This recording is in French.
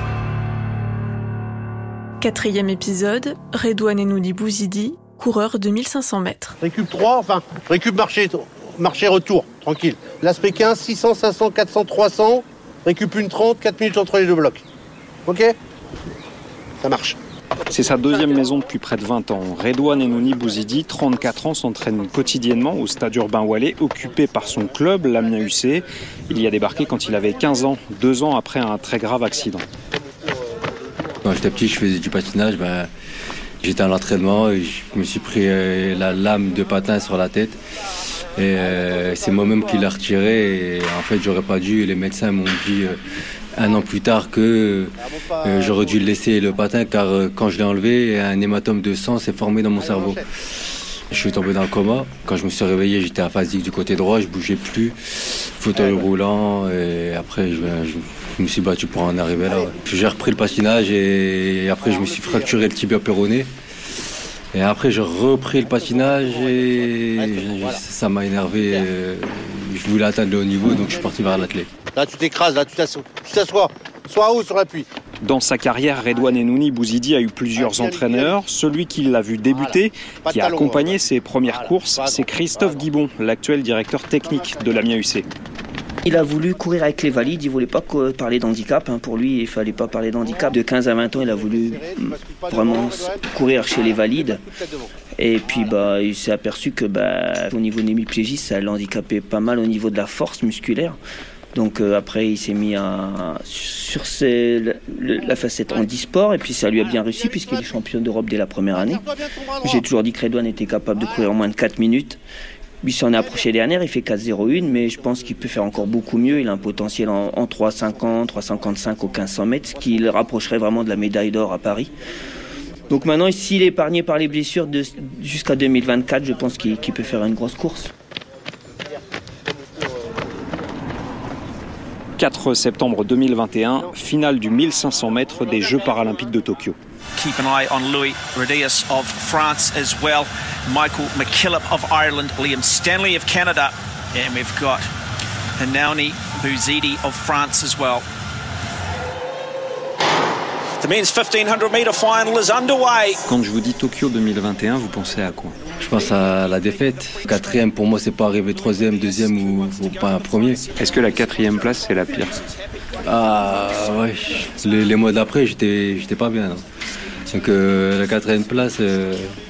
Quatrième épisode, Redouane Enouni Bouzidi, coureur de 1500 mètres. Récup 3, enfin, récup marché, marché retour, tranquille. L'aspect 15, 600, 500, 400, 300. Récup une 30, 4 minutes entre les deux blocs. Ok? Ça marche. C'est sa deuxième maison depuis près de 20 ans. Redouane Enouni Bouzidi, 34 ans, s'entraîne quotidiennement au stade urbain Wallet, occupé par son club, l'Amiens UC. Il y a débarqué quand il avait 15 ans, deux ans après un très grave accident. Quand j'étais petit, je faisais du patinage. Ben, j'étais à l'entraînement et je me suis pris euh, la lame de patin sur la tête. Et euh, c'est moi-même qui l'ai retiré. Et en fait, j'aurais pas dû. Les médecins m'ont dit euh, un an plus tard que euh, j'aurais dû laisser le patin car euh, quand je l'ai enlevé, un hématome de sang s'est formé dans mon cerveau. Je suis tombé dans le coma. Quand je me suis réveillé, j'étais aphasique du côté droit, je bougeais plus, fauteuil roulant. Et après, je, je- je me suis battu pour en arriver là. ouais. J'ai repris le patinage et après, je me suis fracturé le tibia péroné. Et après, j'ai repris le patinage et ça m'a énervé. euh, Je voulais atteindre le haut niveau, donc je suis parti vers l'athlète. Là, tu t'écrases, là, tu t'assois. Tu t'assois. Sois haut sur l'appui. Dans sa carrière, Redouane Enouni Bouzidi a eu plusieurs entraîneurs. Celui qui l'a vu débuter, qui a accompagné ses premières courses, c'est Christophe Guibon, l'actuel directeur technique de l'Amiens UC. Il a voulu courir avec les valides, il voulait pas parler d'handicap. hein. Pour lui, il fallait pas parler d'handicap. De 15 à 20 ans, il a voulu mm, vraiment courir chez les valides. Et puis, bah, il s'est aperçu que, bah, au niveau de l'hémiplégie, ça l'handicapait pas mal au niveau de la force musculaire. Donc euh, après, il s'est mis à, sur la facette handisport et puis ça lui a bien réussi puisqu'il est champion d'Europe dès la première année. J'ai toujours dit que Redouane était capable de courir en moins de 4 minutes. Lui s'en est approché dernière, il fait 4,01, mais je pense qu'il peut faire encore beaucoup mieux. Il a un potentiel en, en 3,50, 3,55 au 1500 mètres, ce qui le rapprocherait vraiment de la médaille d'or à Paris. Donc maintenant, s'il est épargné par les blessures jusqu'à 2024, je pense qu'il peut faire une grosse course. 4 septembre 2021, finale du 1500 mètres des Jeux paralympiques de Tokyo. Keep an eye on Louis Rodius of France as well. Michael McKillop of Ireland. Liam Stanley of Canada. And we've got Hanauni Bouzidi of France as well. The men's 1500 meter final is underway. Quand je vous dis Tokyo 2021, vous pensez à quoi? Je pense à la défaite. Quatrième, pour moi, c'est pas arriver troisième, deuxième ou, ou pas un premier. Est-ce que la quatrième place, c'est la pire? Ah ouais, les, les mois d'après, j'étais, j'étais pas bien. non. Donc euh, la quatrième place, euh,